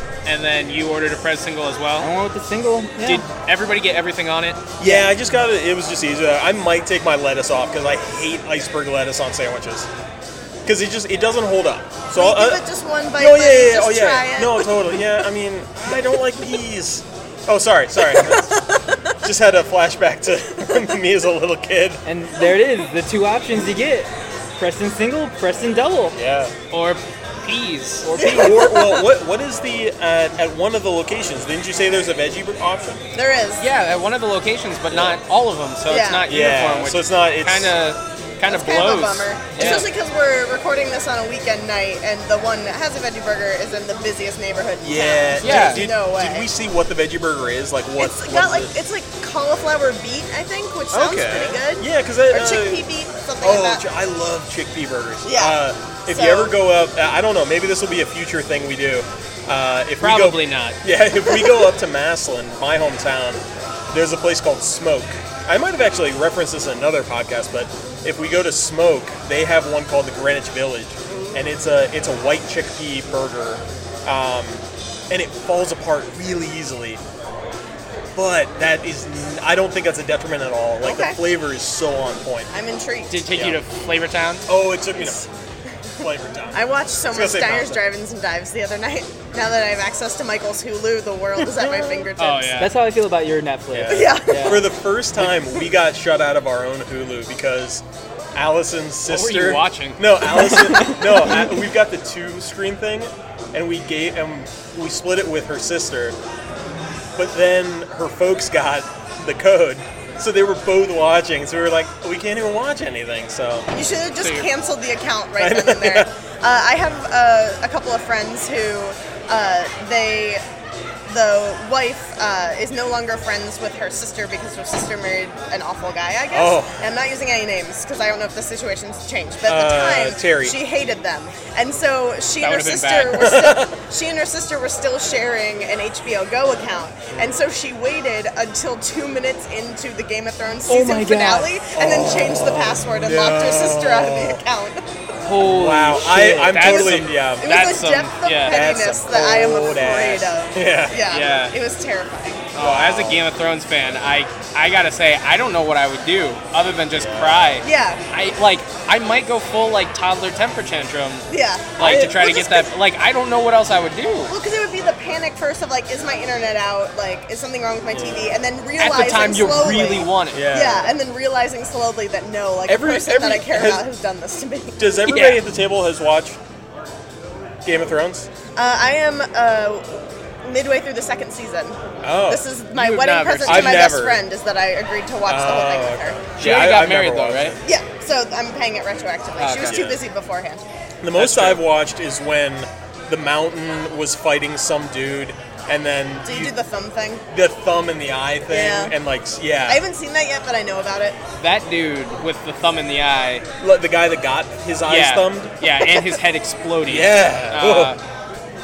And then you ordered a Prez single as well. I went with the single. Yeah. Did everybody get everything on it? Yeah, I just got it. It was just easier. I might take my lettuce off because I hate iceberg lettuce on sandwiches. Because it just it doesn't hold up. So I'll, Give uh, it just one bite. no, let yeah, you yeah, yeah. just oh try yeah, it. no, totally. Yeah, I mean, I don't like peas. Oh, sorry, sorry. just had a flashback to me as a little kid. and there it is, the two options you get. Preston single, Preston double. Yeah. Or peas? Or, well, what what is the uh, at one of the locations? Didn't you say there's a veggie option? There is. yeah, at one of the locations, but not all of them, so Yeah. it's not Yeah, uniform, which so it's not- it's- kind of kind of Kind blows. of a bummer, Yeah. especially because we're recording this on a weekend night, and the one that has a veggie burger is in the busiest neighborhood. in Yeah. town. Yeah. There's Did, no way. did we see what the veggie burger is? Like what? it's what got like is it? it's like cauliflower beet, I think, which sounds pretty good. Yeah, because Or chickpea beet, something Oh, like chi- that. I love chickpea burgers. Yeah. Uh, if So- you ever go up, uh, I don't know. Maybe this will be a future thing we do. Uh, if Probably we go, not. Yeah, if we go up to Maslin, my hometown, there's a place called Smoke. I might have actually referenced this in another podcast, but if we go to Smoke, they have one called the Greenwich Village, and it's a it's a white chickpea burger, um, and it falls apart really easily. But that is, n- I don't think that's a detriment at all. Like Okay. the flavor is so on point. I'm intrigued. Did it take Yeah. you to Flavor Town? Oh, it took me to flavor time. I watched so gonna much say diners, Malta. drive-ins, and dives the other night. Now that I have access to Michael's Hulu, the world is at my fingertips. Oh yeah. That's how I feel about your Netflix. Yeah. For the first time, we got shut out of our own Hulu because Allison's What sister. were you watching? No, Allison. no, I, we've got the two screen thing, and we gave and we split it with her sister. But then her folks got the code, so they were both watching. So we were like, we can't even watch anything. So You should have just So you're- canceled the account right then and there. Uh, I have uh, a couple of friends who uh, they the wife uh, is no longer friends with her sister because her sister married an awful guy, I guess. Oh. And I'm not using any names because I don't know if the situation's changed. But at Uh, the time, Terry. she hated them, and so she That and her would've been sister bad. were still, she and her sister were still sharing an HBO Go account, and so she waited until two minutes into the Game of Thrones Oh season my God. finale, and then changed the password and locked her sister out of the account. Holy wow, I, shit. I'm that's totally some- yeah. It That's was a some- depth of yeah. That's pettiness some that I am old afraid ass. of. Yeah. Yeah. It was terrifying. Oh, as a Game of Thrones fan, I I gotta say I don't know what I would do other than just cry. Yeah, I like I might go full like toddler temper tantrum, yeah. like I- to try to well, get just that. Like I don't know what else I would do. Well, because it would be the panic first of like, is my internet out? Like, is something wrong with my TV? And then At realizing the time, you slowly, really want it. Yeah. Yeah, and then realizing slowly that no, like Every- the person that I every- care has- about has done this to me. Does everybody Yeah. at the table has watched Game of Thrones? Uh, I am uh, midway through the second season. Oh, This is my You've wedding never present seen- I've to my best never. friend is that I agreed to watch the whole thing Oh, with her. She already I- got I've never married though, watched right? Yeah, so I'm paying it retroactively. Ah, she was okay. too Yeah. busy beforehand. The That's most true. I've watched is when the mountain was fighting some dude, and then Do you you- do the thumb thing? the thumb in the eye thing, Yeah. and like yeah, I haven't seen that yet, but I know about it. That dude with the thumb in the eye. Like, the guy that got his eyes yeah. thumbed. Yeah, and his head exploding. Yeah, Uh,